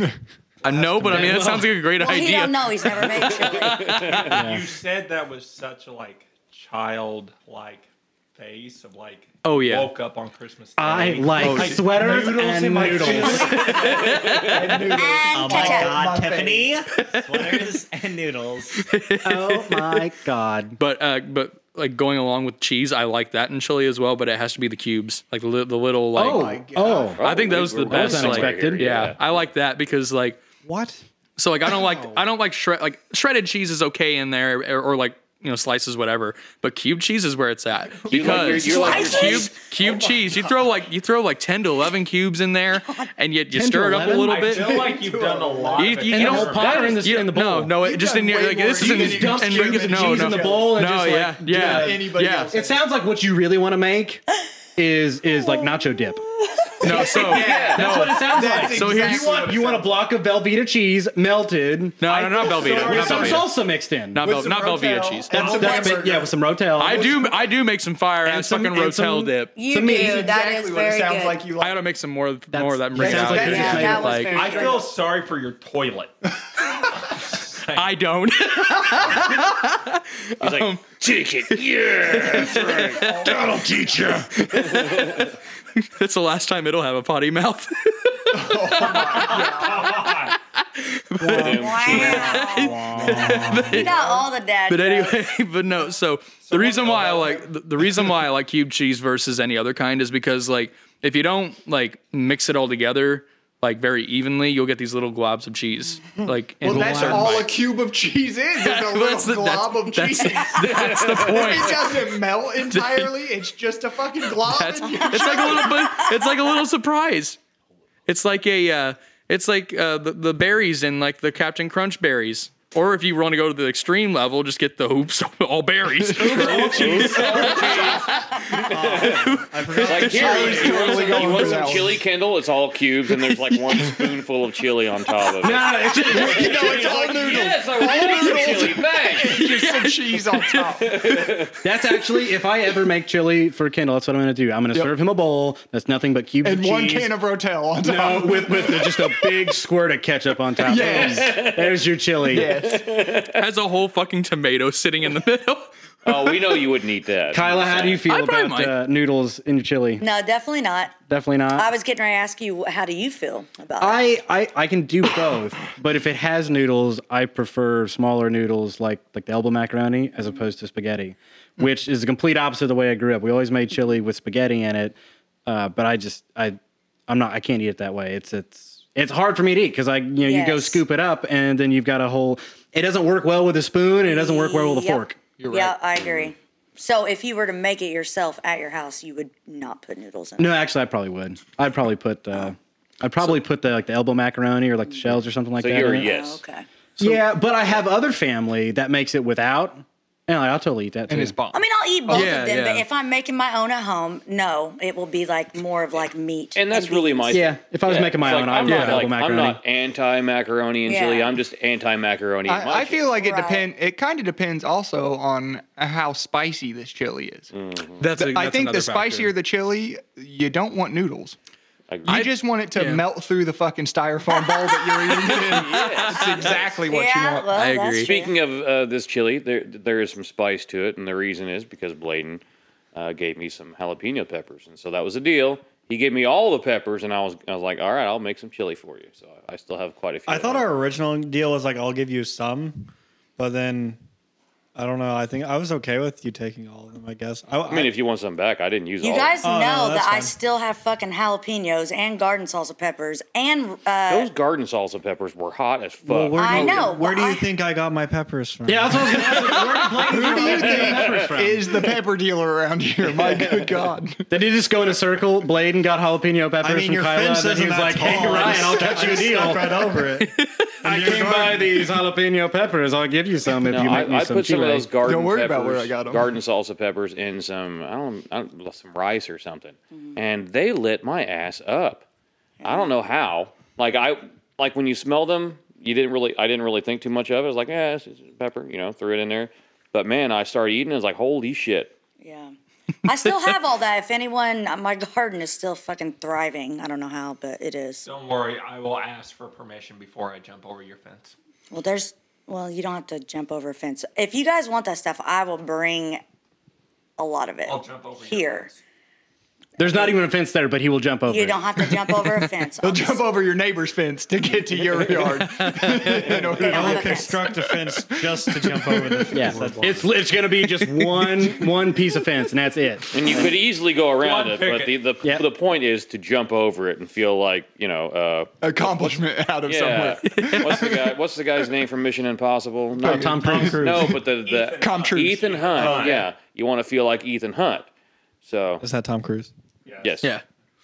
I know, but I mean, that sounds like a great well, he don't idea. know. He's never made chili. You said that was such a like child like face of like Oh, yeah. woke up on Christmas Day. Oh, I like sweaters noodles and in my noodles. and Ah, ketchup. Oh God, Tiffany! Sweaters and noodles. oh my god! But uh, but like going along with cheese, I like that in chili as well. But it has to be the cubes, like li- the little like. Oh, oh, I think that was we- the we're best, going like- right here, unexpected. yeah, I like that because like What? So like I don't like I don't like shred like shredded cheese is okay in there or, or, like you know slices whatever, but cube cheese is where it's at because you're like your cube Slices? Oh cube cheese you throw like you throw like ten to eleven cubes in there and yet you 10 to stir it up a 11? little I bit. feel like you've done a lot. You, of you, And you the whole don't pot that or in is- the- you- in the bowl? No, no, it, just done in your way like more. this is You in just dumped and straight you- with no, cheese no, in the bowl and no, just, like, yeah, yeah, than anybody yeah. else. it sounds like what you really want to make is is like nacho dip. No, so That's Oh, what it sounds like. That's So here's- you want you want a block of Velveeta cheese melted no, no, not Belvedere, with not some Belvedere, salsa mixed in. not With Bel- some not Belvedere Rotel cheese. and that's some that's hamburger. yeah with some rotel. I do I do make some fire ass some- fucking and some- Rotel dip. You To do. me, That it's is exactly what very it sounds good. like you I like. gotta make some more of- more of that and That's- bring it that sounds like out. yeah, Just that was like- very I good. feel sorry for your toilet. I don't. He's like, Um, take it. Yeah. That'll teach you. That's the last time it'll have a potty mouth. Wow. you got all the dad but jokes. anyway, but no. So, the reason why I like the, the reason why I like cube cheese versus any other kind is because like if you don't like mix it all together like very evenly, you'll get these little globs of cheese. Like in Well, that's certain all a bites. cube of cheese is. There's a That's the- little glob that's- of cheese. That's the It point. doesn't melt entirely. It's just a fucking glob. That's, and- it's like a little bit. It's like a little surprise. It's like a. Uh, it's like uh, the, the berries in like the Captain Crunch berries. Or if you want to go to the extreme level, just get the hoops all berries. I forgot. Like here, you want totally some, going you want for some that one. chili, Kendall? It's all cubes, and there's like one spoonful of chili on top of it. No, no, it's just, you know, it's all noodles. Yes, I want some chili. Bang. There's some cheese on top. That's actually, if I ever make chili for Kendall, that's what I'm going to do. I'm going to serve him a bowl that's nothing but cubes And of one cheese. can of Rotel on no, top. with with just a big squirt of ketchup on top. Yes. there's your chili. Yes. has a whole fucking tomato sitting in the middle. Oh, we know you wouldn't eat that. Kyla, how do you feel I probably about might. uh, noodles in your chili? No, definitely not. Definitely not. I was getting ready to ask you, how do you feel about it? I, I I can do both, but if it has noodles, I prefer smaller noodles like like the elbow macaroni as opposed to spaghetti, which is the complete opposite of the way I grew up. We always made chili with spaghetti in it, uh, but I just I I'm not I can't eat it that way. It's it's it's hard for me to eat because I you know you go Yes. scoop it up and then you've got a whole. It doesn't work well with a spoon. And it doesn't work well with a Yep. fork. Yeah, I agree. So if you were to make it yourself at your house, you would not put noodles in. it. No, actually, I probably would. I'd probably put uh, I'd probably put the like the elbow macaroni or like the shells or something like So that. you're in a it. yes. Oh, okay. Yeah, but I have other family that makes it without, and like, I'll totally eat that too. and it's bomb. I mean, I'll eat both Yeah, of them, but yeah. if I'm making my own at home, no, it will be like more of like meat. And that's really my yeah, if I was Yeah, making my it's own, like, I'm I'd do not, elbow like, macaroni. I'm not anti macaroni and chili. Yeah. I'm just anti macaroni. and my I, I shit. feel like it Right. depend. It kind of depends also on how spicy this chili is. That's, a, that's I think another the spicier factor. the chili, you don't want noodles. I- You just want it to yeah. melt through the fucking styrofoam bowl that you're eating in. That's exactly what you yeah, want. well, I that's agree. true. Speaking of uh, this chili, there there is some spice to it, and the reason is because Bladen uh, gave me some jalapeno peppers, and so that was a deal. He gave me all the peppers, and I was I was like, all right, I'll make some chili for you. So I still have quite a few. I thought our original deal was like I'll give you some, but then I don't know. I think I was okay with you taking all of them. I guys. I, I mean, if you want some back, I didn't use You all. guys Oh, no, know that that's I fine. still have fucking jalapenos and garden salsa peppers and of uh, them. Those garden salsa peppers were hot as fuck. well, where do I you- know, Where but do you I- think I got my peppers from? yeah, that's what I was gonna ask. like, Where did Blaine Who do you get the think peppers from? is the pepper dealer around here? My good God. Did he just go in a circle? Bladen got jalapeno peppers I mean, from your Kyla, and fence then he isn't was that like, tall. "Hey, I Ryan, just I'll step- cut you I a just deal. step right over it. I came by these jalapeno peppers. I'll give you some if No, you make me I, I some put some of chile." those garden Don't worry peppers, about where I got 'em. garden salsa peppers, and some I don't, I don't some rice or something, Mm-hmm. and they lit my ass up. I don't know how. Like I like when you smell them, you didn't really I didn't really think too much of it. I was like, yeah, it's just pepper, you know, threw it in there. But man, I started eating. It's like, holy shit! yeah. I still have all that. If anyone, uh, my garden is still fucking thriving. I don't know how, but it is. Don't worry, I will ask for permission before I jump over your fence. Well, there's. Well, you don't have to jump over a fence. If you guys want that stuff, I will bring a lot of it I'll jump over Your here. fence. There's not even a fence there, but he will jump over. You it. don't have to jump over a fence. They'll jump over your neighbor's fence to get to your yard. In order They to don't have a fence. look Construct a fence just to jump over the fence. Yeah, That's- it's it's gonna be just one one piece of fence, and that's it. And you could easily go around One it, but the the, Yeah. the point is to jump over it and feel like you know. Uh, accomplishment out of yeah, somewhere. what's the guy? What's the guy's name from Mission Impossible? Oh, Not Tom Cruise. No, but the, the Come true. Ethan Hunt. Hunt. yeah. you want to feel like Ethan Hunt. So Is that Tom Cruise? yes, Yeah.